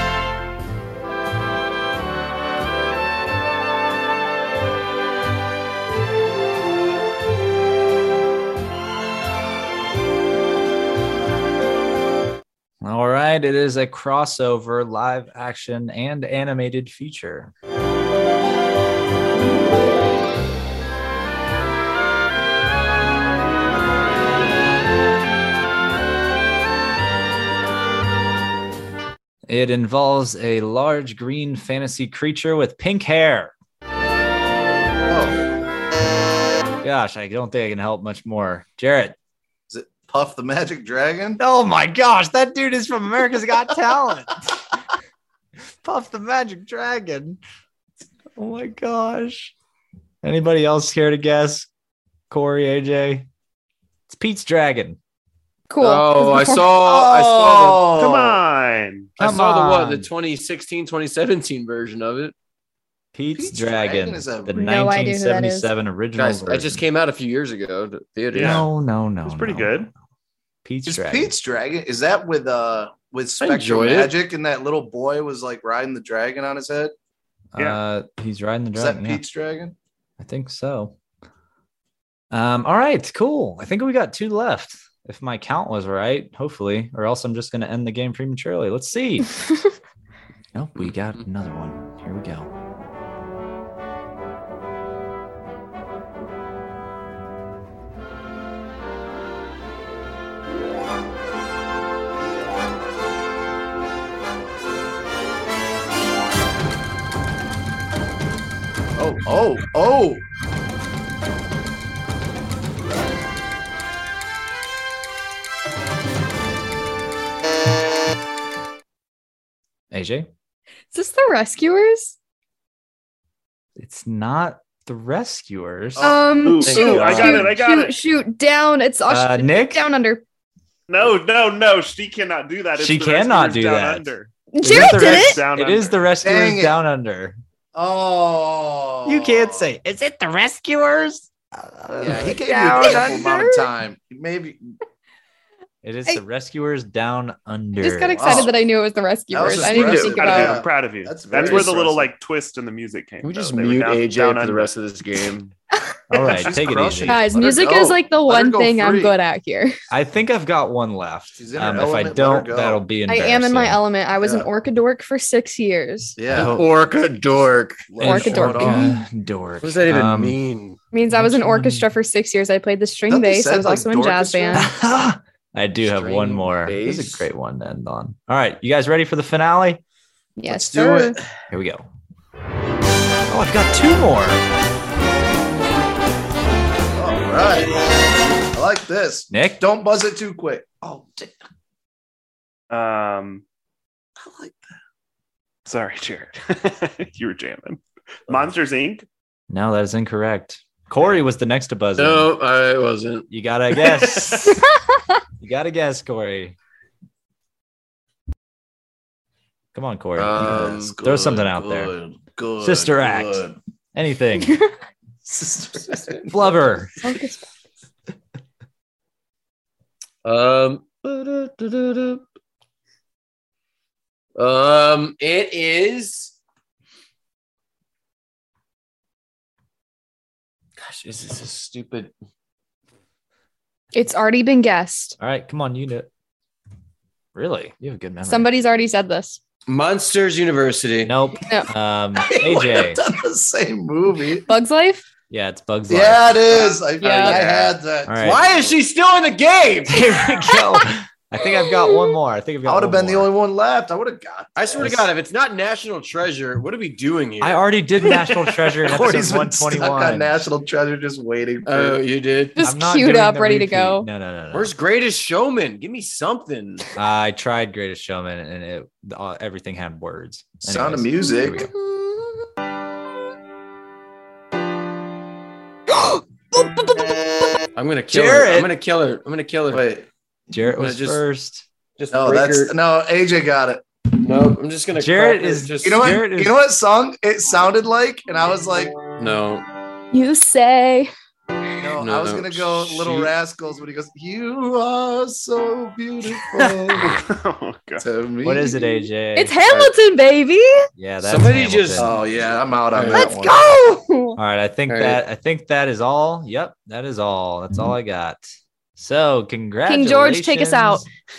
All right, it is a crossover live action and animated feature. It involves a large green fantasy creature with pink hair. Oh, Gosh, I don't think I can help much more. Jarrett. is it Puff the Magic Dragon? Oh my gosh, that dude is from America's Got Talent. Puff the Magic Dragon. Oh my gosh. Anybody else care to guess? Corey, AJ? It's Pete's Dragon. Cool. Oh, I saw. I saw. Oh, Come on. The, I Come saw the what? The on. 2016, 2017 version of it. Pete's, Pete's Dragon, Dragon is a- the No idea who that is. 1977 original. Guys, I just version. came out a few years ago. To theater. Yeah. No, no, no. It's pretty no. good. Pete's Is Dragon. Pete's Dragon? Is that with uh with Spectrum enjoyed it. Magic and that little boy was like riding the dragon on his head? Yeah. Uh, he's riding the Is that dragon. yeah. Pete's Dragon? I think so. Um, all right, cool. I think we got two left, if my count was right, hopefully, or else I'm just going to end the game prematurely. Let's see. nope, we got another one. Here we go. Oh, oh, oh. AJ, Is this the Rescuers? it's not the rescuers. Um, Ooh, shoot, ooh, I got shoot, it, I got shoot, it. shoot, down. It's Uh, Australia. Nick? oh, down under. No, no, no. She cannot do that. She the cannot Rescuers do Down that. Under. Jared the did Res- it. Down It is Under. the rescuers Dang it. down under. Oh. You can't say, is it the rescuers? Yeah, he gave Down you a terrible amount under? of time. Maybe It is I- the rescuers down under. I just got excited Wow. that I knew it was the Rescuers. was I didn't Proud impressive. think of you. about. I'm proud of you. That's That's, very where the little impressive. like twist in the music came. Can we though. just They were mute down- AJ down for the under. rest of this game? All right, She's take it crushing easy. it. Guys, Let her music go. is like the Let her one go thing I'm free. good at here. I think I've got one left. She's in her Um, if I element, let her don't, go. that'll be I embarrassing. am in my element. I was Yeah. an orca dork for six years. Yeah. Orca dork. Let Orca her go dork. at all. Uh, Oh, dork. What does that even Um, mean? means I was Which in one? orchestra for six years. I played the string Nothing bass. I said, was like, also in jazz dorchestra. band. I do have one String more. This is a bass. great one to end on. All right, you guys ready for the finale? Yes, Let's do sir. it. Here we go. Oh, I've got two more. All right. I like this. Nick, Don't buzz it too quick. Oh, d- Um, I like sorry, Jared. you were jamming. Monsters Inc. no, that is incorrect. Corey was the next to buzz. in. No, I wasn't. You gotta guess. you gotta guess, Corey. Come on, Corey. Um, Yes, throw something out there. good, Good. Sister Act. good. Anything. Flubber. Focus. Um, um, it is. Gosh, is this a stupid? It's already been guessed. All right, come on, you knew it. Really? You have a good memory. Somebody's already said this. Monsters University. Nope. No. Um, They would have AJ. done the same movie. Bugs Life? Yeah, it's Bugs Life. Yeah, it is. I, Yeah. I had that. All right. Uh, Why is she still in the game? Here we go. I think I've got one more. I think I've got. I would have one been the more. only one left. I would have got. I swear to God, if it's not National Treasure, what are we doing here? I already did National Treasure in episode Cody's been stuck on 121. National Treasure, just waiting. For Oh, you did. Just I'm not queued doing up, the ready to repeat. go. No, no, no, no. Where's Greatest Showman? Give me something. I tried Greatest Showman, and it all, everything had words. Sound of Anyways, Music. here we go. Mm-hmm. I'm gonna kill her. Jared! I'm gonna kill her. I'm gonna kill her. Wait, Jarrett I'm gonna was just- first. Just no, break her- that's no. AJ got it. Nope, I'm just gonna. Jared crack her, is- just You know what? Jared is- You know what song it sounded like, and I was like, no. You say. no, No, I was no. gonna go Little She- Rascals, but he goes, "You are so beautiful oh god. to me." What is it, AJ? It's Hamilton, baby. yeah, that's Somebody Hamilton. just- Oh yeah, I'm out on Alright. that Let's one. go. All right, I think All right. that I think that is all. Yep, that is all. That's Mm-hmm. all I got. So, congratulations, George, take us out.